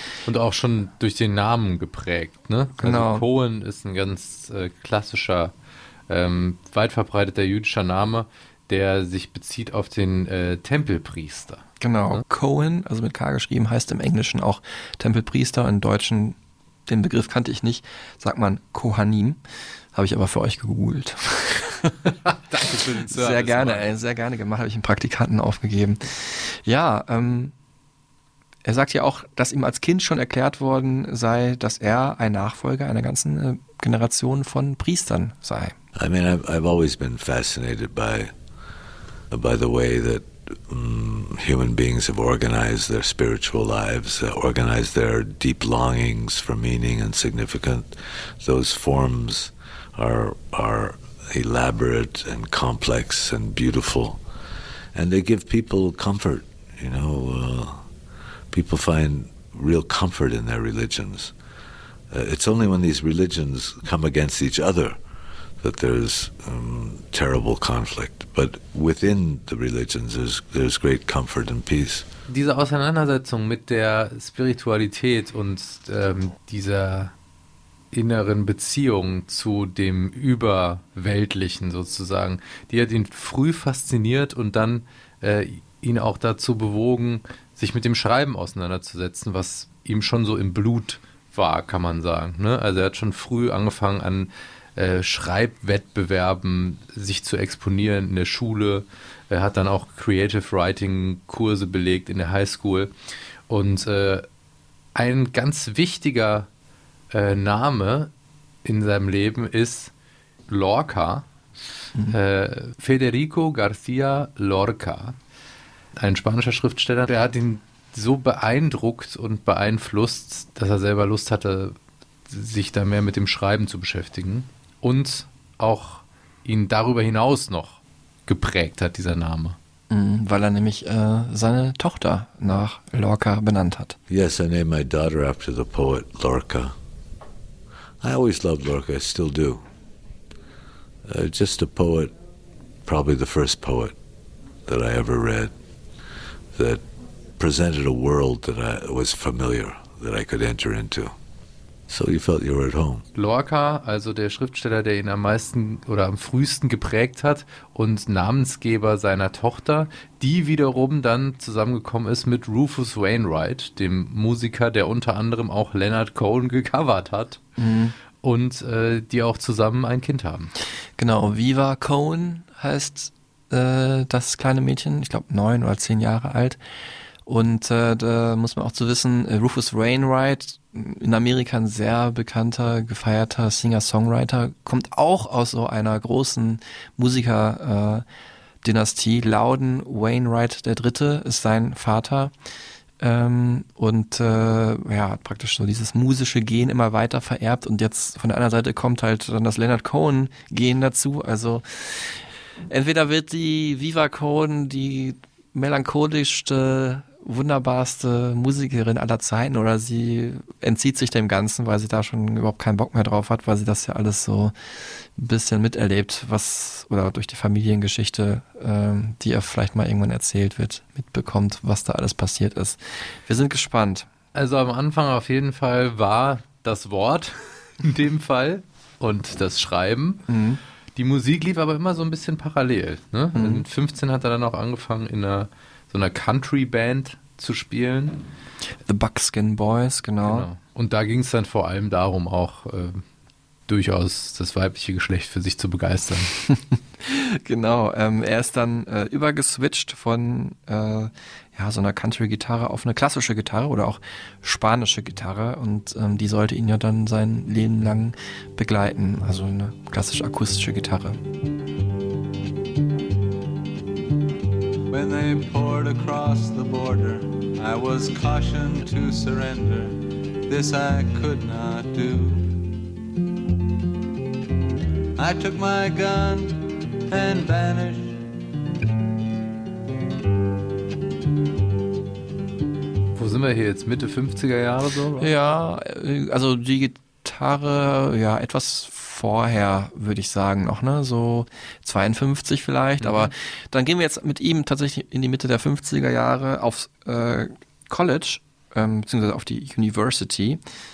Und auch schon durch den Namen geprägt, ne? Genau. Also Cohen ist ein ganz äh, klassischer, ähm, weit verbreiteter jüdischer Name, der sich bezieht auf den äh, Tempelpriester. Genau. Cohen, also mit K geschrieben, heißt im Englischen auch Tempelpriester. Im Deutschen, den Begriff kannte ich nicht, sagt man Kohanim. Habe ich aber für euch gegoogelt. Danke für den Sehr gerne, ey, sehr gerne gemacht, habe ich einen Praktikanten aufgegeben. Ja, ähm, er sagt ja auch, dass ihm als Kind schon erklärt worden sei, dass er ein Nachfolger einer ganzen äh, Generation von Priestern sei. I mean, I've, I've always been fascinated by by the way that um, human beings have organized their spiritual lives, uh, organized their deep longings for meaning and significance. Those forms are are elaborate and complex and beautiful, and they give people comfort. You know, uh, people find real comfort in their religions. Uh, it's only when these religions come against each other that there's um, terrible conflict. But within the religions, there's, there's great comfort and peace. Diese Auseinandersetzung mit der Spiritualität und ähm, dieser inneren Beziehung zu dem Überweltlichen sozusagen, die hat ihn früh fasziniert und dann äh, ihn auch dazu bewogen, sich mit dem Schreiben auseinanderzusetzen, was ihm schon so im Blut war, kann man sagen. Ne? Also er hat schon früh angefangen an äh, Schreibwettbewerben sich zu exponieren in der Schule. Er hat dann auch Creative Writing Kurse belegt in der Highschool. Und äh, ein ganz wichtiger äh, Name in seinem Leben ist Lorca. Äh, Federico García Lorca. Ein spanischer Schriftsteller, der hat ihn so beeindruckt und beeinflusst, dass er selber Lust hatte, sich da mehr mit dem Schreiben zu beschäftigen. Und auch ihn darüber hinaus noch geprägt hat, dieser Name. Mhm, Weil er nämlich äh, seine Tochter nach Lorca benannt hat. Yes, I named my daughter after the poet Lorca. I always loved Lorca, I still do. Uh, just a poet, probably the first poet that I ever read that presented a world that I was familiar, that I could enter into. So you felt you were at home. Lorca, also der Schriftsteller, der ihn am meisten oder am frühesten geprägt hat und Namensgeber seiner Tochter, die wiederum dann zusammengekommen ist mit Rufus Wainwright, dem Musiker, der unter anderem auch Leonard Cohen gecovert hat und äh, die auch zusammen ein Kind haben. Genau, Viva Cohen heißt äh, das kleine Mädchen, ich glaube neun oder zehn Jahre alt. Und äh, da muss man auch zu wissen, äh, Rufus Wainwright, in Amerika ein sehr bekannter, gefeierter Singer-Songwriter, kommt auch aus so einer großen Musiker-Dynastie. Loudon Wainwright Dritte ist sein Vater. Ähm, und äh, ja, hat praktisch so dieses musische Gen immer weiter vererbt und jetzt von der anderen Seite kommt halt dann das Leonard Cohen Gen dazu. Also entweder wird die Viva Cohen die melancholischste, wunderbarste Musikerin aller Zeiten oder sie entzieht sich dem Ganzen, weil sie da schon überhaupt keinen Bock mehr drauf hat, weil sie das ja alles so ein bisschen miterlebt, was oder durch die Familiengeschichte, ähm, die ihr vielleicht mal irgendwann erzählt wird, mitbekommt, was da alles passiert ist. Wir sind gespannt. Also am Anfang auf jeden Fall war das Wort in dem Fall und das Schreiben. Mhm. Die Musik lief aber immer so ein bisschen parallel. Ne? Mit 15 hat er dann auch angefangen, in einer, so einer Country-Band zu spielen. The Buckskin Boys, genau. Genau. Und da ging es dann vor allem darum, auch äh, durchaus das weibliche Geschlecht für sich zu begeistern. Genau, ähm, er ist dann äh, übergeswitcht von äh, ja, so einer Country-Gitarre auf eine klassische Gitarre oder auch spanische Gitarre und ähm, die sollte ihn ja dann sein Leben lang begleiten, also eine klassisch-akustische Gitarre. When they poured across the border, I was cautioned to surrender. This I could not do. I took my gun and vanished. Wo sind wir hier jetzt? Mitte 50er Jahre so? Ja, äh, also die Gitarre, ja, etwas vorher, würde ich sagen, noch, ne? So 52 vielleicht. Aber dann gehen wir jetzt mit ihm tatsächlich in die Mitte der 50er Jahre aufs äh, College, ähm, beziehungsweise auf die University,